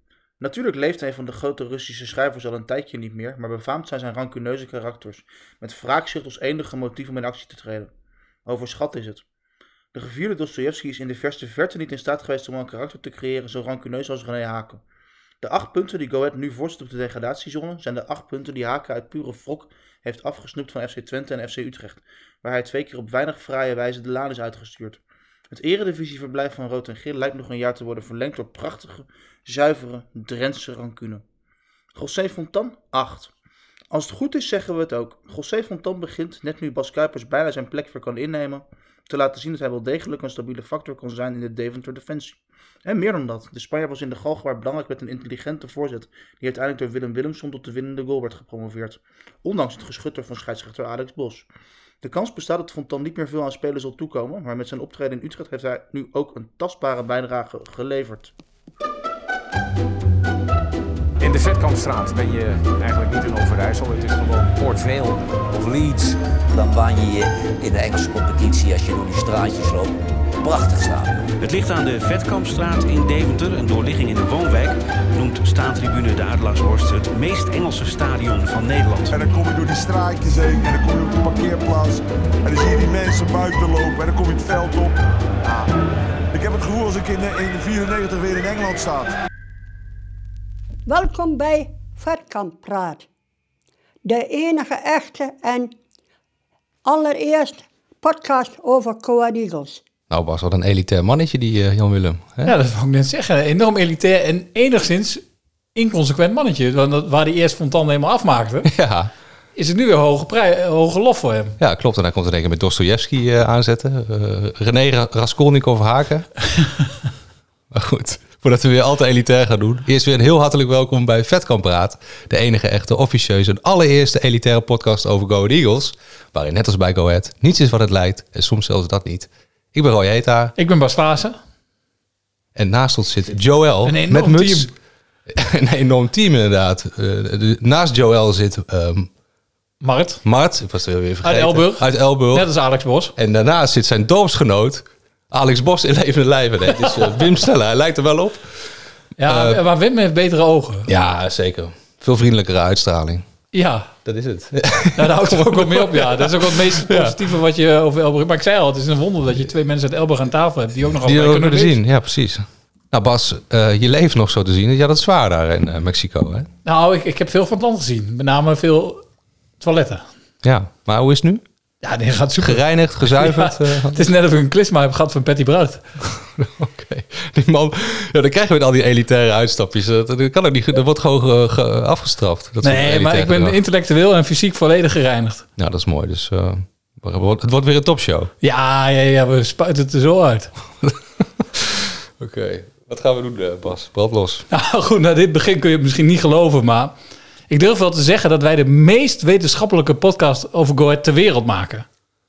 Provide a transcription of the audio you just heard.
Natuurlijk leeft hij van de grote Russische schrijvers al een tijdje niet meer, maar befaamd zijn zijn rancuneuze karakters, met wraakzucht als enige motief om in actie te treden. Overschat is het. De gevierde Dostoevsky is in de verste verte niet in staat geweest om een karakter te creëren zo rancuneus als René Haken. De acht punten die Go Ahead nu voorzet op de degradatiezone zijn de acht punten die Haken uit pure wrok heeft afgesnoept van FC Twente en FC Utrecht, waar hij twee keer op weinig fraaie wijze de laan is uitgestuurd. Het eredivisieverblijf van Rood en Geel lijkt nog een jaar te worden verlengd door prachtige, zuivere Drentse rancune. José Fontan, 8. Als het goed is zeggen we het ook. José Fontan begint, net nu Bas Kuipers bijna zijn plek weer kan innemen, te laten zien dat hij wel degelijk een stabiele factor kan zijn in de Deventer defensie. En meer dan dat, de Spanjaard was in de Galgenwaard belangrijk met een intelligente voorzet, die uiteindelijk door Willem Willemson tot de winnende goal werd gepromoveerd, ondanks het geschutter van scheidsrechter Alex Bos. De kans bestaat dat Fontan niet meer veel aan spelers zal toekomen, maar met zijn optreden in Utrecht heeft hij nu ook een tastbare bijdrage geleverd. In de Vetkampstraat ben je eigenlijk niet in Overijssel. Het is gewoon Port Vale of Leeds. Dan baan je je in de Engelse competitie als je door die straatjes loopt. Prachtig stadion. Het ligt aan de Vetkampstraat in Deventer, een doorligging in de woonwijk. Noemt staantribune de Adelaarshorst het meest Engelse stadion van Nederland. En dan kom je door die straatjes heen en dan kom je op de parkeerplaats. En dan zie je die mensen buiten lopen en dan kom je het veld op. Ja, ik heb het gevoel als ik in, eh, in 94 weer in Engeland sta. Welkom bij Vetkamp Praat. De enige echte en allereerst podcast over Coa Eagles. Nou Bas, wat een elitair mannetje die eh, Jan Willem. Hè? Ja, dat wou ik net zeggen. Enorm elitair en enigszins inconsequent mannetje. Want dat- waar hij eerst Fontan helemaal afmaakte, Ja. is het nu weer hoge, prij- eh, hoge lof voor hem. ja, klopt. En dan komt er denk ik met Dostoevsky eh, aanzetten. Eh, René Ra- Raskolnikov Haken. maar goed, voordat we weer altijd elitair gaan doen. Eerst weer een heel hartelijk welkom bij Vetkamp Praat. De enige echte officieuze en allereerste elitaire podcast over Go Ahead Eagles. Waarin net als bij Go Ahead niets is wat het lijkt. En soms zelfs dat niet. Ik ben Roy Heta Ik ben Bas Vaassen. en naast ons zit Joel Een enorm met muts. team. een enorm team inderdaad. Eh, de- naast Joel zit ehm, Mart, Mart, ik was het weer vergeten. Uit Elburg. Uit Elburg. net als Alex Bos. En daarnaast zit zijn dorpsgenoot Alex Bos in levende lijven. Nee, het is eh, Wim Steller. Hij lijkt er wel op. Ja, maar Wim heeft betere ogen. Ja, zeker. Veel vriendelijkere uitstraling. Ja, Dat is het. nou, daar houdt er ook wel mee op. Ja, dat is ook wel het meest positieve wat je over Elburg... Maar ik zei al, het is een wonder dat je twee mensen uit Elburg aan tafel hebt... die ook nog Die allebei we ook kunnen kunnen lezen. zien. Ja, precies. Nou Bas, eh, je leeft nog zo te zien. Ja, dat is zwaar daar in eh, Mexico. Hè? Nou, ik, ik heb veel van het land gezien. Met name veel toiletten. Ja, maar hoe is het nu? Ja, dit gaat super. Gereinigd, gezuiverd? Ja, eh, het is net of ik een klisma heb gehad van Patty Bruid. Oké, die man. Ja, dan krijgen we weer al die elitaire uitstapjes. Dat, dat kan ook niet. goed. Dat wordt gewoon eh, ge- afgestraft. Dat soort Nee, maar elitair ik ben gedrag. intellectueel en fysiek volledig gereinigd. Nou, dat is mooi. Dus eh, het wordt weer een topshow. Ja, ja, ja, we spuiten het er zo uit. Oké, wat gaan we doen, eh, Bas? Brand los. Nou goed, na dit begin kun je het misschien niet geloven, maar... Ik durf wel te zeggen dat wij de meest wetenschappelijke podcast over Go Ahead ter wereld maken.